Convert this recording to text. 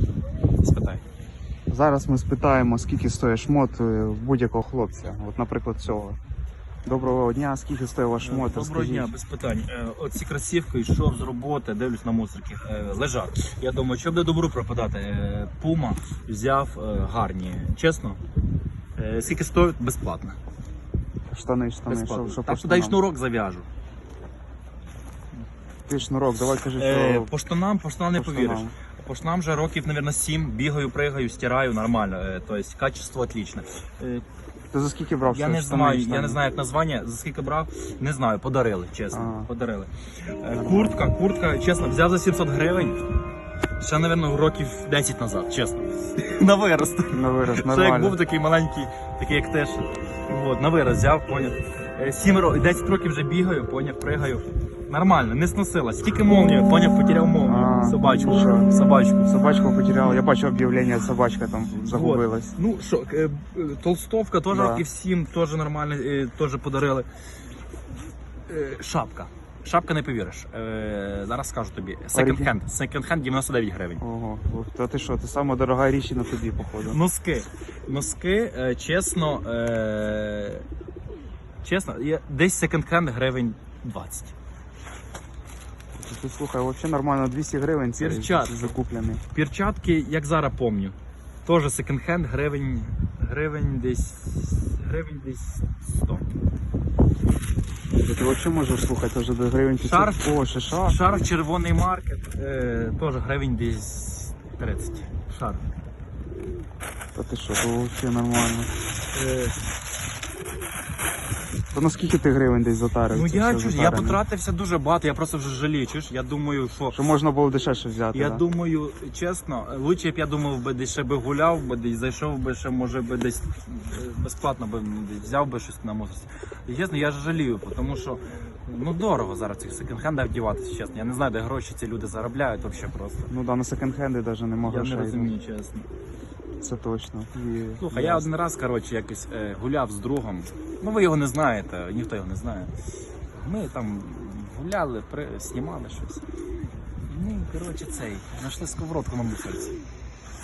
Спитай. Зараз ми спитаємо, скільки стоїть шмот е, будь-якого хлопця. От, наприклад, цього. Доброго дня, скільки стоїть ваш шмот? Доброго Розкажіть. дня, без питань. Е, Оці кросівки йшов з роботи, дивлюсь на мусорки. е. Я думаю, що буде добру пропадати. Е, Пума взяв е, гарні. Чесно. Е, Скільки стоїть? Безплатно. Штани, штани, Безплатно. що, що так по що дай штанам? шнурок зав'яжу. Ти шнурок, давай кажи, Е, що По штанам, по штанам не по повіриш. штанам. По штанам вже років, мабуть, 7, бігаю, пригаю, стираю нормально. Е, Тобто качество отлично. Е, Ти за скільки брав? Я не знаю, я не знаю, як названня, за скільки брав, не знаю, подарили, чесно. Ага. Подарили. Е, Куртка, куртка, чесно, взяв за 700 гривень. Ще, мабуть, років 10 назад, чесно. На вирост. На вираз, Ще як був такий маленький, такий як теж. От, на вираз взяв, поняв. Е, Сім років, 10 років вже бігаю, поняв, пригаю. Нормально, не сносилась. Тільки молнію, поняв, потеряв молнію. А, собачку. що? Собачку. Собачку потеряла. Я бачу об'явлення, собачка там загубилась. Ну що, е, е, толстовка теж Да. років 7, теж нормально, е, теж подарили. Е, Шапка. Шапка не повіриш. Е, зараз скажу тобі. Секонд-хенд. Секонд-хенд 99 гривень. Ого, то ти що, ти сама дорога річ і на тобі, походу. Носки. Носки, е, чесно, е, чесно, десь секонд-хенд гривень 20. Ти слухай, взагалі нормально 200 гривень це Перчатки. закуплений. Перчатки, як зараз помню. Теж секонд-хенд гривень, гривень десь, гривень десь 100. Ти взагалі можеш слухати вже до гривень 500. Шарф. О, ще шар. Шар червоний маркет, е, теж гривень десь 30. Шар. Та ти що, то взагалі нормально. Е, То на скільки ти гривень десь затарив? ну це я все чуєш, я затарене? потратився дуже багато, я просто вже жалію. Чуєш, я думаю, що. Що можна було дешевше взяти, Я да? думаю, чесно, лучше б я думав би десь ще би гуляв би десь зайшов би ще, може би десь е, безплатно би м, десь взяв би щось на мозку. Чесно, я ж жалію, тому що ну дорого зараз в цих секонд-хендах вдіватися, чесно. Я не знаю, де гроші ці люди заробляють взагалі просто. Ну да, на секонд-хенди навіть нема Я не грошей. розумію, чесно. Це точно. І... Слухай, я один раз, коротше, якось е, гуляв з другом. Ну ви його не знаєте, ніхто його не знає. Ми там гуляли, при... знімали щось. Ну, коротше, цей, знайшли сковородку на мусорці.